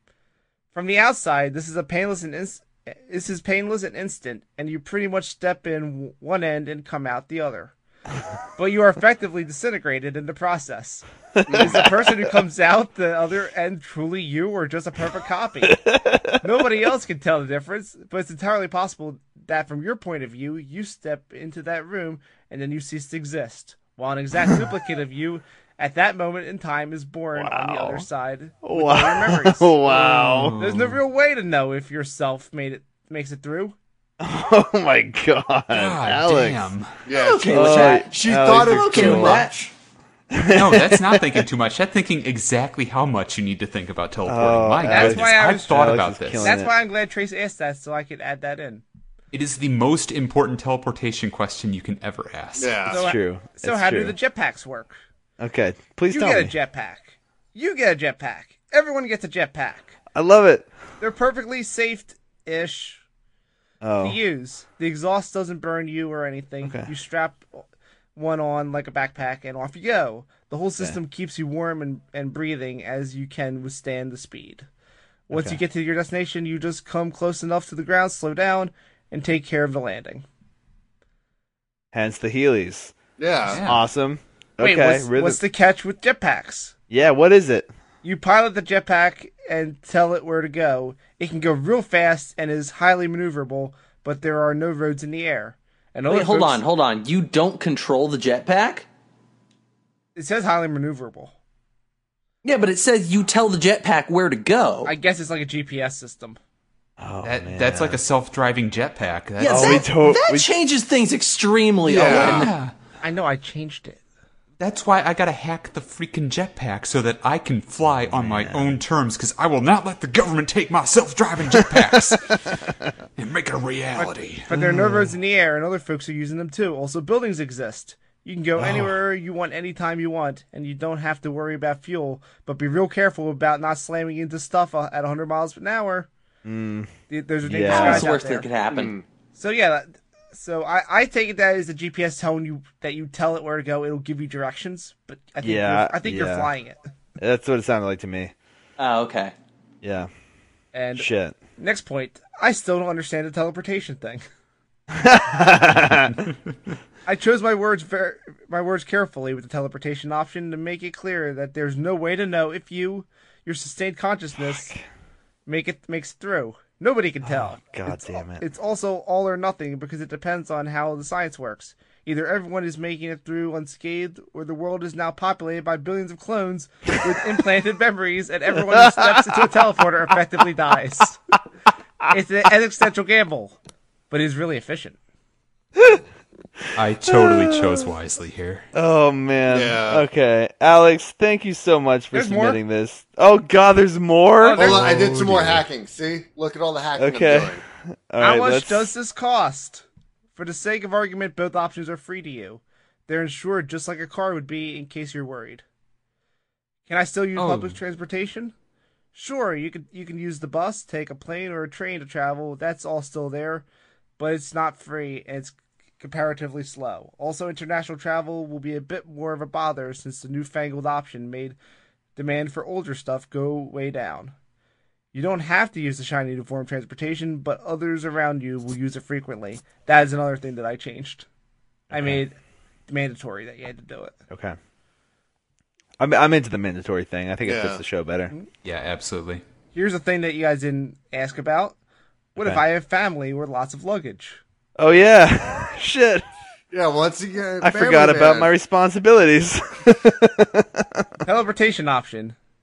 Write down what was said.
From the outside, this is a painless and ins- this is painless and instant, and you pretty much step in w- one end and come out the other. but you are effectively disintegrated in the process. Is the person who comes out the other end truly you, or just a perfect copy? Nobody else can tell the difference, but it's entirely possible that from your point of view, you step into that room and then you cease to exist, while an exact duplicate of you at that moment in time is born on the Wow. other side. with all your Wow. memories. wow. There's no real way to know if yourself made it makes it through. Oh my god. God Uh, Alex. damn. Yeah. Okay, she- with that. She Alex thought oh, is it Okay, too with much. that. No, that's not thinking too much. That's thinking exactly how much you need to think about teleporting. Oh, my Alex- goodness, That's why I I've was- thought Alex about is this. killing That's it. why I'm glad Trace asked that, so I could add that in. It is the most important teleportation question you can ever ask. Yeah. So I- true. So It's how true. do the jetpacks work? Okay. Please you tell get me. a jetpack. You get a jetpack. Everyone gets a jetpack. I love it. They're perfectly safe ish to Oh. use. The exhaust doesn't burn you or anything. You strap one on like a backpack and off you go. The whole system keeps you warm and, and breathing as you can withstand the speed. Once you get to your destination, you just come close enough to the ground, slow down, and take care of the landing. Hence the Heelys. Yeah. Awesome. Okay. Wait, what's, rhythm- what's the catch with jetpacks? Yeah, what is it? You pilot the jetpack and tell it where to go. It can go real fast and is highly maneuverable, but there are no roads in the air. And all Wait, the hold roads- on, hold on. You don't control the jetpack? It says highly maneuverable. Yeah, but it says you tell the jetpack where to go. I guess it's like a GPS system. Oh, That, man. That's like a self-driving jetpack. That, yeah, Oh, that, we to- that we- changes things Oh, extremely. Yeah. Owen. Yeah. I know I changed it. That's why I gotta hack the freaking jetpack so that I can fly on my own terms, because I will not let the government take my self-driving jetpacks and make it a reality. But there are Hmm. no roads in the air, and other folks are using them too. Also, buildings exist. You can Oh. go anywhere you want, anytime you want, and you don't have to worry about fuel. But be real careful about not slamming into stuff uh, at 100 miles an hour. Th- There's a dangerous Hmm. Yeah. That's guys the out worst there. that could happen. So yeah, that- so I, I take it that is the GPS telling you that you tell it where to go. It'll give you directions, but I think Yeah, you're, I think you're yeah. flying it. That's what it sounded like to me. Oh, okay. Yeah. And Shit. next point, I still don't understand the teleportation thing. I chose my words ver- my words carefully with the teleportation option to make it clear that there's no way to know if you your sustained consciousness make it makes it through. Nobody can tell. Oh, God it's, damn it. It's also all or nothing because it depends on how the science works. Either everyone is making it through unscathed, or the world is now populated by billions of clones with implanted memories, and everyone who steps into a teleporter effectively dies. It's an existential gamble, but it's really efficient. I totally chose wisely here. Oh man. Yeah. Okay, Alex, thank you so much for There's more? submitting this. Oh God, there's more. Oh, Hold there's- on, I did some more hacking. See, look at all the hacking Okay. I'm doing. All How right, much let's- does this cost? For the sake of argument, both options are free to you. They're insured just like a car would be in case you're worried. Can I still use Oh. public transportation? Sure, you can you can use the bus, take a plane or a train to travel. That's all still there, but it's not free and it's comparatively slow. Also, international travel will be a bit more of a bother since the newfangled option made demand for older stuff go way down. You don't have to use the shiny uniform transportation, but others around you will use it frequently. That is another thing that I changed. I made it mandatory that you had to do it. Okay. I'm I'm into the mandatory thing. I think it Yeah. fits the show better. Yeah, absolutely. Here's a thing that you guys didn't ask about. What if Okay. I have family with lots of luggage? Oh yeah. Shit. Yeah, once again, I Family forgot about Man. my responsibilities. Teleportation option.